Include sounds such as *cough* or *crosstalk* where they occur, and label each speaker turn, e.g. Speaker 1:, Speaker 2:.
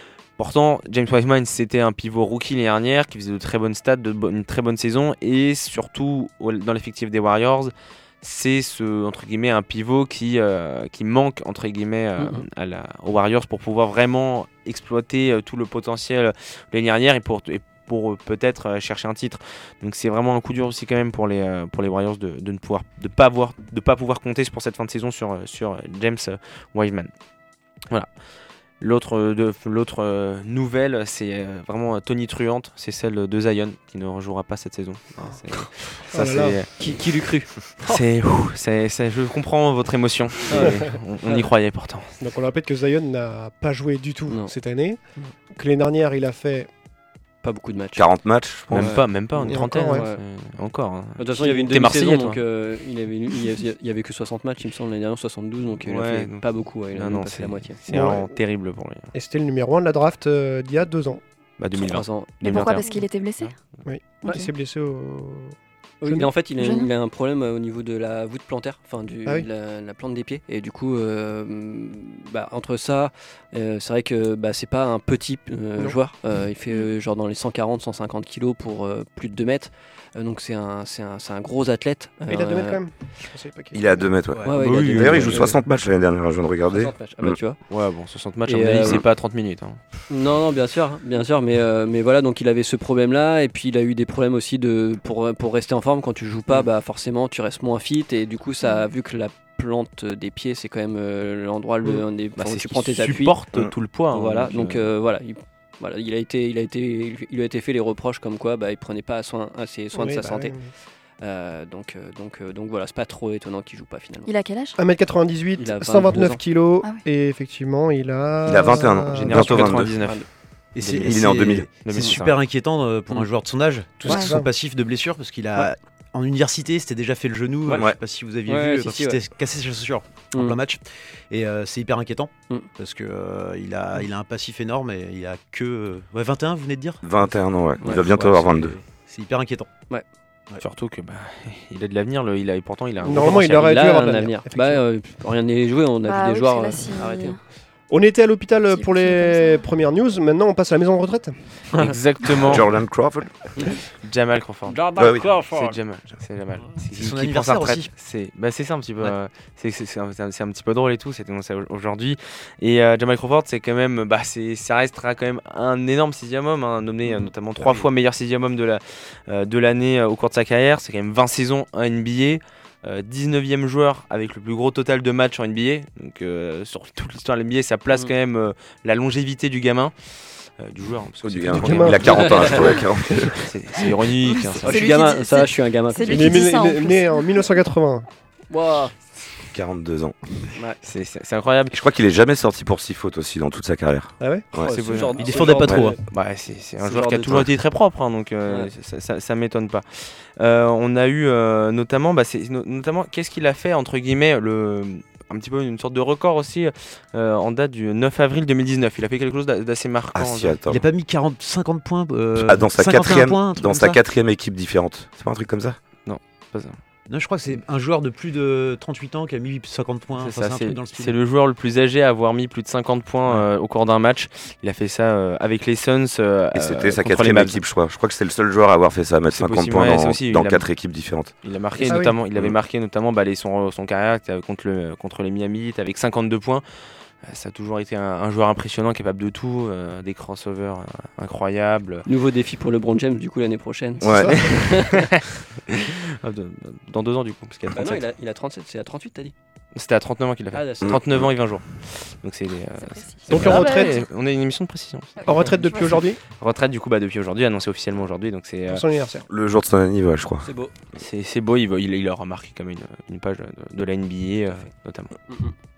Speaker 1: Pourtant, James Wiseman, c'était un pivot rookie l'année dernière qui faisait de très bonnes stats, de bo- une très bonne saison et surtout au- dans l'effectif des Warriors, c'est ce entre guillemets un pivot qui, euh, qui manque entre guillemets euh, à la, aux Warriors pour pouvoir vraiment exploiter euh, tout le potentiel l'année dernière et pour et pour euh, peut-être euh, chercher un titre. Donc c'est vraiment un coup dur aussi quand même pour les, euh, pour les Warriors de, de ne pouvoir, de pas avoir, de pas pouvoir compter pour cette fin de saison sur, euh, sur euh, James euh, Wiseman. Voilà. L'autre euh, de- l'autre, euh, nouvelle, c'est euh, vraiment euh, tonitruante, c'est celle de Zion qui ne rejouera pas cette saison. Ah, C'est- Ça,
Speaker 2: *laughs* Oh là là.
Speaker 1: c'est-
Speaker 3: Qui, qui l'eût cru
Speaker 1: c'est, ouh, c'est- c'est- je comprends votre émotion.
Speaker 2: Ah
Speaker 1: Et on- on y croyait pourtant.
Speaker 2: Donc on le répète que Zion n'a pas joué du tout
Speaker 3: Non.
Speaker 2: cette année. Que l'année dernière, il a fait.
Speaker 3: Pas beaucoup de matchs.
Speaker 4: 40 matchs, je pense.
Speaker 1: Même pas, même pas, une
Speaker 2: Et
Speaker 1: trentaine.
Speaker 2: encore,
Speaker 3: ouais.
Speaker 1: c'est- encore hein.
Speaker 3: De toute façon, il y avait une
Speaker 1: T'es
Speaker 3: demi-saison,
Speaker 1: Marseillais, toi.
Speaker 3: donc euh, il, avait, une- il, y avait, il y avait que 60 matchs, il me semble, l'année dernière, 72, donc euh, il en a
Speaker 1: Ouais,
Speaker 3: fait
Speaker 1: donc-
Speaker 3: pas beaucoup, ouais, il en a
Speaker 1: Non, non,
Speaker 3: pas fait la moitié.
Speaker 1: C'est
Speaker 2: Ouais.
Speaker 1: vraiment terrible pour lui.
Speaker 2: Et c'était le numéro 1 de la draft euh, d'il y a deux ans.
Speaker 1: Bah, 2020.
Speaker 3: Trois ans.
Speaker 5: Mais pourquoi
Speaker 1: 2021.
Speaker 5: Parce qu'il était blessé
Speaker 2: Oui.
Speaker 5: Ok.
Speaker 2: Il s'est blessé au.
Speaker 3: Oui,
Speaker 2: Genou.
Speaker 3: mais en fait, il a,
Speaker 5: Genou.
Speaker 3: il a un problème euh, au niveau de la voûte plantaire, enfin du,
Speaker 2: Ah oui.
Speaker 3: de la, la plante des pieds. Et du coup, euh, bah, entre ça, euh, c'est vrai que bah, c'est pas un petit euh,
Speaker 2: Non.
Speaker 3: joueur. Euh,
Speaker 2: *laughs*
Speaker 3: il fait euh, genre dans les 140, 150 kilos pour euh, plus de 2 mètres. Euh, donc c'est un, c'est un, c'est un gros athlète.
Speaker 2: Mais il a
Speaker 3: Euh,
Speaker 2: 2 mètres quand même. Je pensais pas qu'il-
Speaker 4: Il est à 2 mètres, ouais.
Speaker 3: Ouais,
Speaker 1: Oui,
Speaker 3: ouais, il a deux
Speaker 4: D'ailleurs, il
Speaker 3: mètres,
Speaker 4: joue
Speaker 3: euh,
Speaker 4: 60 matchs l'année dernière, je viens de regarder.
Speaker 3: 60 matchs. Ah bah,
Speaker 4: Mm.
Speaker 3: tu vois.
Speaker 1: Ouais, bon, 60 matchs, à
Speaker 3: Et
Speaker 1: mon avis,
Speaker 3: euh,
Speaker 1: c'est pas 30 minutes. hein.
Speaker 3: Non, non, bien sûr, bien sûr, mais, euh, mais voilà, donc il avait ce problème-là, et puis il a eu des problèmes aussi de, pour, pour rester en forme. Quand tu joues pas, bah forcément, tu restes moins fit, et du coup, ça, vu que la plante des pieds, c'est quand même euh, l'endroit le, un des-
Speaker 1: Bah,
Speaker 3: enfin, où
Speaker 1: c'est ce
Speaker 3: tu prends
Speaker 1: qui
Speaker 3: tes appuis.
Speaker 1: supporte
Speaker 4: Mm.
Speaker 1: tout le poids. hein,
Speaker 3: Voilà, donc
Speaker 1: euh,
Speaker 3: euh, voilà, il, voilà, il a été, il a été, il lui a été fait les reproches comme quoi, bah, il prenait pas soin, assez soin
Speaker 2: Oui,
Speaker 3: de sa
Speaker 2: bah
Speaker 3: santé.
Speaker 2: oui.
Speaker 3: Euh, donc, euh, donc, euh, donc voilà, c'est pas trop étonnant qu'il joue pas finalement.
Speaker 5: Il a quel âge
Speaker 2: 1m98,
Speaker 3: Il a 22
Speaker 2: 129
Speaker 3: ans.
Speaker 2: kilos,
Speaker 5: Ah ouais.
Speaker 2: et effectivement, il a.
Speaker 4: Il a 21 ans.
Speaker 1: génération
Speaker 4: bientôt 22.
Speaker 1: 99.
Speaker 6: Et
Speaker 1: Il
Speaker 4: est né en 2000.
Speaker 6: C'est
Speaker 1: 2005.
Speaker 6: super inquiétant euh, pour
Speaker 3: Mm.
Speaker 6: un joueur de son âge, tout
Speaker 2: Ouais.
Speaker 6: ce qui sont passifs de blessures, parce qu'il a. En université, c'était déjà fait le genou. euh,
Speaker 4: Ouais.
Speaker 6: Je sais pas si vous aviez
Speaker 3: Ouais,
Speaker 6: vu,
Speaker 3: si,
Speaker 6: quand
Speaker 3: si,
Speaker 6: il s'était cassé sa chaussure en
Speaker 3: Mm.
Speaker 6: plein match. Et euh, c'est hyper inquiétant
Speaker 3: Mm.
Speaker 6: parce que euh, il a, il a un passif énorme et il a que euh, ouais, 21, vous venez de dire.
Speaker 4: 21 ans, ouais. Il
Speaker 3: Ouais,
Speaker 4: va bientôt
Speaker 3: ouais,
Speaker 4: avoir 22.
Speaker 6: C'est hyper inquiétant.
Speaker 1: Surtout que bah, *laughs* il a de l'avenir, le- il a, et pourtant il a un
Speaker 2: Normalement, il
Speaker 1: potentiel.
Speaker 2: aurait
Speaker 3: Il
Speaker 2: dû
Speaker 3: a
Speaker 2: avoir de
Speaker 3: un
Speaker 2: l'avenir.
Speaker 3: avenir. Bah, euh, rien n'est joué, on a
Speaker 5: Bah
Speaker 3: vu
Speaker 5: oui,
Speaker 3: des joueurs euh,
Speaker 5: parce que là, si-
Speaker 3: arrêter.
Speaker 2: On était à l'hôpital euh,
Speaker 5: C'est
Speaker 2: pour
Speaker 5: fini
Speaker 2: les
Speaker 5: comme ça.
Speaker 2: premières news, maintenant on passe à la maison de
Speaker 3: *laughs*
Speaker 2: retraite.
Speaker 1: *laughs* Exactement.
Speaker 4: Jordan Crawford
Speaker 1: Jamal Crawford.
Speaker 4: Bah oui.
Speaker 1: C'est Jamal. C'est Jamal. C'est
Speaker 6: son
Speaker 1: prend sa
Speaker 6: anniversaire
Speaker 1: retraite.
Speaker 6: aussi.
Speaker 1: C'est bah, c'est ça un petit peu.
Speaker 6: Ouais.
Speaker 1: euh, c'est- c'est- c'est un, c'est un- c'est un petit peu drôle et tout. C'était annoncé au- aujourd'hui. Et euh, Jamal Crawford, c'est quand même. Bah, c'est- ça restera quand même un énorme sixième homme. hein, nommé euh, notamment trois fois meilleur sixième homme de la euh, de l'année euh, au cours de sa carrière. C'est quand même 20 saisons en NBA. euh, 19e joueur avec le plus gros total de matchs en NBA. Donc euh, sur toute l'histoire de l'NBA, ça place
Speaker 3: Mm.
Speaker 1: quand même euh, la longévité du gamin. Euh, du joueur, hein, parce que c'est
Speaker 4: du
Speaker 1: plus
Speaker 4: gain.
Speaker 1: trop
Speaker 2: gamin.
Speaker 4: Il a 40 ans, je crois. 40.
Speaker 1: *laughs* c'est c'est ironique. hein, ça.
Speaker 3: Ah, je
Speaker 5: lui
Speaker 3: suis
Speaker 5: qui
Speaker 3: gamin,
Speaker 5: dit-
Speaker 3: ça,
Speaker 5: c'est-
Speaker 3: je suis un gamin.
Speaker 5: c'est lui
Speaker 2: Il est
Speaker 5: qui dit
Speaker 2: né-
Speaker 5: ça, en
Speaker 2: né-
Speaker 5: plus.
Speaker 2: né en 1980.
Speaker 3: Wouah.
Speaker 4: 42 ans.
Speaker 1: C'est- C'est c'est incroyable.
Speaker 4: Et je crois qu'il est jamais sorti pour 6 fautes aussi dans toute sa carrière.
Speaker 2: Ah ouais
Speaker 4: Ouais,
Speaker 3: Oh,
Speaker 1: c'est
Speaker 3: ce
Speaker 1: bon.
Speaker 3: genre-
Speaker 6: Il
Speaker 3: ce
Speaker 6: défendait
Speaker 3: genre
Speaker 6: pas
Speaker 3: de-
Speaker 6: trop. hein.
Speaker 1: Bah, c'est c'est un
Speaker 3: Ce
Speaker 1: joueur
Speaker 3: genre
Speaker 1: qui a
Speaker 3: de
Speaker 1: toujours
Speaker 3: truc.
Speaker 1: été très propre, hein, donc euh,
Speaker 3: Ouais.
Speaker 1: ça, ça- ça m'étonne pas. Euh, on a eu euh, notamment, bah, c'est- no- notamment qu'est-ce qu'il a fait entre guillemets le un petit peu une sorte de record aussi euh, en date du 9 avril 2019. Il a fait quelque chose d'a- d'assez marquant. hein,
Speaker 4: Ah si, attends.
Speaker 6: Il a pas mis 40, 50 points. euh,
Speaker 4: Ah, dans sa
Speaker 6: 51
Speaker 4: quatrième,
Speaker 6: points, un truc
Speaker 4: dans
Speaker 6: comme
Speaker 4: sa
Speaker 6: ça.
Speaker 4: quatrième équipe différente. C'est pas un truc comme ça
Speaker 6: Non, je crois que c'est un joueur de plus de 38 ans qui a mis 50 points.
Speaker 1: C'est
Speaker 6: Enfin, c'est
Speaker 1: ça,
Speaker 6: un
Speaker 1: c'est-
Speaker 6: truc dans le
Speaker 1: c'est
Speaker 6: style.
Speaker 1: le joueur le plus âgé à avoir mis plus de 50 points euh, au cours d'un match. Il a fait ça euh, avec les Suns. euh,
Speaker 4: Et
Speaker 1: euh,
Speaker 4: c'était sa
Speaker 1: contre les
Speaker 4: quatrième
Speaker 1: Mavs.
Speaker 4: équipe, je crois. Je crois que c'est le seul joueur à avoir fait ça, mettre
Speaker 1: C'est
Speaker 4: 50
Speaker 1: possible,
Speaker 4: points
Speaker 1: ouais,
Speaker 4: dans,
Speaker 1: c'est aussi,
Speaker 4: dans
Speaker 1: il a-
Speaker 4: 4 équipes différentes.
Speaker 1: Il a marqué
Speaker 2: Ah oui.
Speaker 1: notamment, il avait
Speaker 4: Mm.
Speaker 1: marqué notamment bah, les- son, son carrière euh, contre, le, contre les Miami Heat avec 52 points. Euh, Ça a toujours été un, un joueur impressionnant, capable de tout, euh, des crossovers euh, incroyables.
Speaker 3: Nouveau défi pour LeBron James, du coup, l'année prochaine.
Speaker 4: Ouais. *laughs*
Speaker 1: Ah, de- Dans deux ans du coup, parce qu'il y a
Speaker 3: Bah non,
Speaker 1: 37.
Speaker 3: il a, il a 37, c'est à 38, t'as dit
Speaker 1: C'était à 39 ans qu'il l'a fait.
Speaker 3: Ah, d'accord.
Speaker 1: 39 ans et 20 jours. Donc c'est. des, euh,
Speaker 7: C'est précis.
Speaker 1: c'est-
Speaker 2: Donc, en
Speaker 1: Ah, bah,
Speaker 2: retraite-
Speaker 1: On a une émission de précision.
Speaker 2: En retraite depuis aujourd'hui
Speaker 1: Retraite du coup bah depuis aujourd'hui, annoncée officiellement aujourd'hui, donc c'est euh,
Speaker 2: Pour son anniversaire.
Speaker 4: Le jour de son anniversaire, je crois.
Speaker 3: C'est beau.
Speaker 1: c'est c'est beau. Il, va- il, il aura marqué comme une, une page de, de la NBA euh, notamment.